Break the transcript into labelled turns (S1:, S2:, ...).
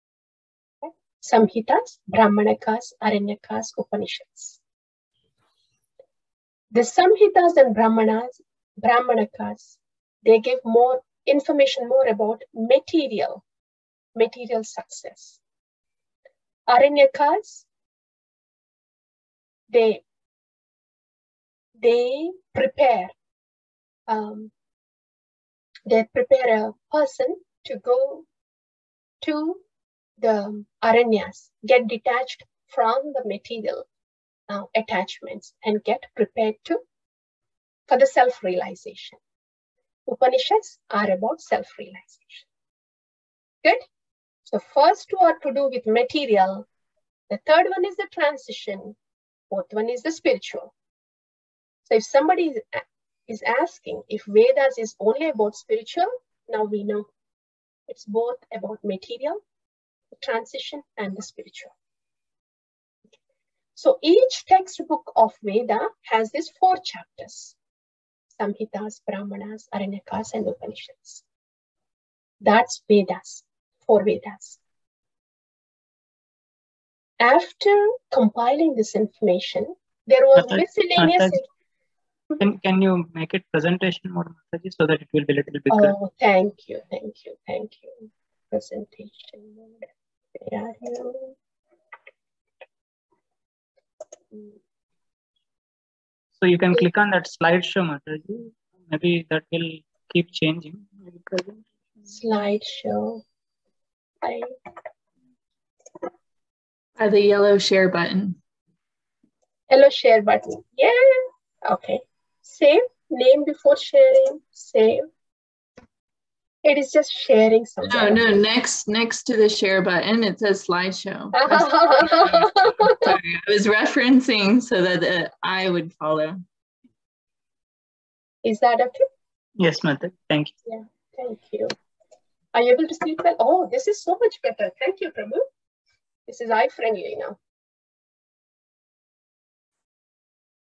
S1: Samhitas, Brahmanakas, Aranyakas, Upanishads. The Samhitas and Brahmanas, Brahmanakas, they give more information more about material, material success. Aranyakas, they they prepare um, they prepare a person to go to the aranyas, get detached from the material uh, attachments and get prepared to for the self-realization. Upanishads are about self-realization. Good. So first two are to do with material, The third one is the transition. Fourth one is the spiritual. So if somebody is, is asking if Vedas is only about spiritual, now we know it's both about material, the transition, and the spiritual. So each textbook of Veda has these four chapters. Samhitas, Brahmanas, Aranyakas, and Upanishads. That's Vedas, four Vedas. After compiling this information, there was
S2: Mataji,
S1: miscellaneous.
S2: Mataji. Can, can you make it presentation mode, Mataji, so that it will be a little bit?
S1: Oh, thank you, thank you, thank you. Presentation mode. Where?
S2: So you can click on that slideshow, Mataji. Maybe that will keep changing.
S1: Slideshow. I,
S3: By the yellow share button.
S1: Yellow share button. Yeah. Okay. Save name before sharing. Save. It is just sharing
S3: No,
S1: something.
S3: no, no, next next to the share button, it says slideshow. Slideshow. Sorry, I was referencing so that uh, I would follow.
S1: is that okay?
S2: Yes, Mataji. Thank you.
S1: Yeah, Thank you. Are you able to see it well? Oh, this is so much better. Thank you, Prabhu. This is eye friendly now.